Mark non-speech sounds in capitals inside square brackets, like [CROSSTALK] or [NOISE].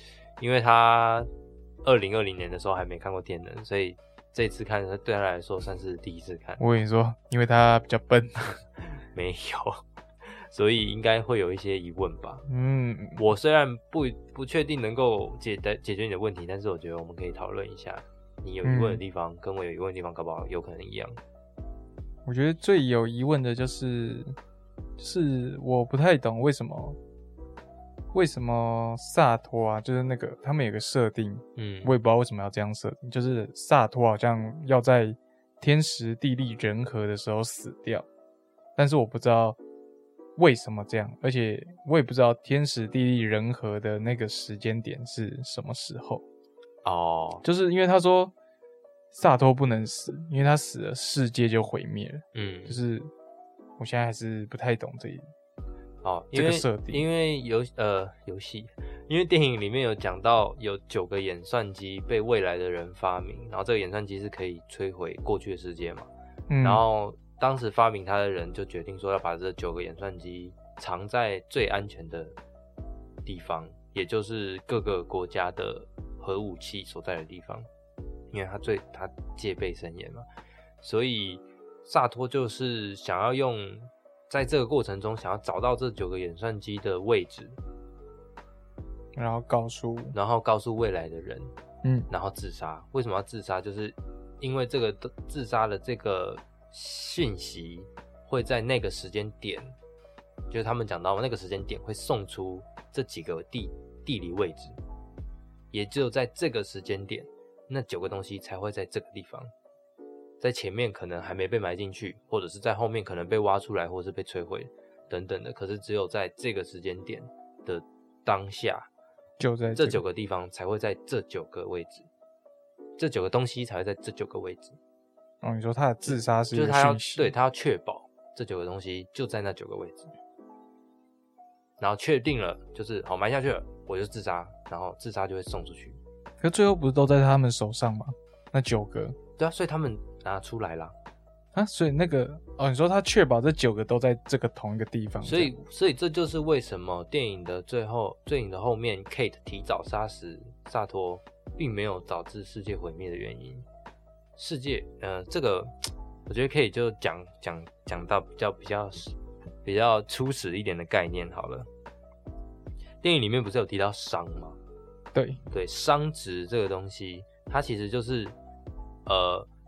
因为他二零二零年的时候还没看过电能，所以这次看对他来说算是第一次看，我跟你说，因为他比较笨， [LAUGHS] 没有，所以应该会有一些疑问吧。嗯，我虽然不不确定能够解答解决你的问题，但是我觉得我们可以讨论一下，你有疑问嗯的地方、跟我有疑问的地方，搞不好有可能一样。我觉得最有疑问的就是，就是我不太懂为什么，为什么萨托啊，就是那个他们有个设定，嗯，我也不知道为什么要这样设定，就是萨托好像要在天时地利人和的时候死掉，但是我不知道为什么这样，而且我也不知道天时地利人和的那个时间点是什么时候，哦，就是因为他说萨托不能死，因为他死了世界就毁灭了。嗯，就是我现在还是不太懂这一，哦，这因个为设定因为游呃游戏，因为电影里面有讲到有九个演算机被未来的人发明，然后这个演算机是可以摧毁过去的世界嘛，嗯，然后当时发明它的人就决定说要把这九个演算机藏在最安全的地方，也就是各个国家的核武器所在的地方，因为它最它戒备森严嘛，所以萨托就是想要用在这个过程中想要找到这九个演算机的位置，然后告诉然后告诉未来的人，嗯，然后自杀。为什么要自杀？就是因为这个自杀的这个讯息会在那个时间点，就是他们讲到那个时间点会送出这几个地地理位置，也只有在这个时间点，那九个东西才会在这个地方。在前面可能还没被埋进去，或者是在后面可能被挖出来，或是被摧毁等等的。可是只有在这个时间点的当下，就在这个九个地方才会在这九个位置，这九个东西才会在这九个位置，哦，你说他的自杀是就一是个他要讯息，对他要确保这九个东西就在那九个位置，然后确定了就是好埋下去了，我就自杀，然后自杀就会送出去，可最后不是都在他们手上吗？那九个对啊，所以他们拿出来啦，啊，所以那个哦，你说他确保这九个都在这个同一个地方，所以所以这就是为什么电影的最后电影的后面 Kate 提早杀死萨托，并没有导致世界毁灭的原因。世界，呃，这个我觉得可以就讲讲讲到比较比较比较初始一点的概念好了。电影里面不是有提到伤吗？这样对，对，熵值这个东西，它其实就是呃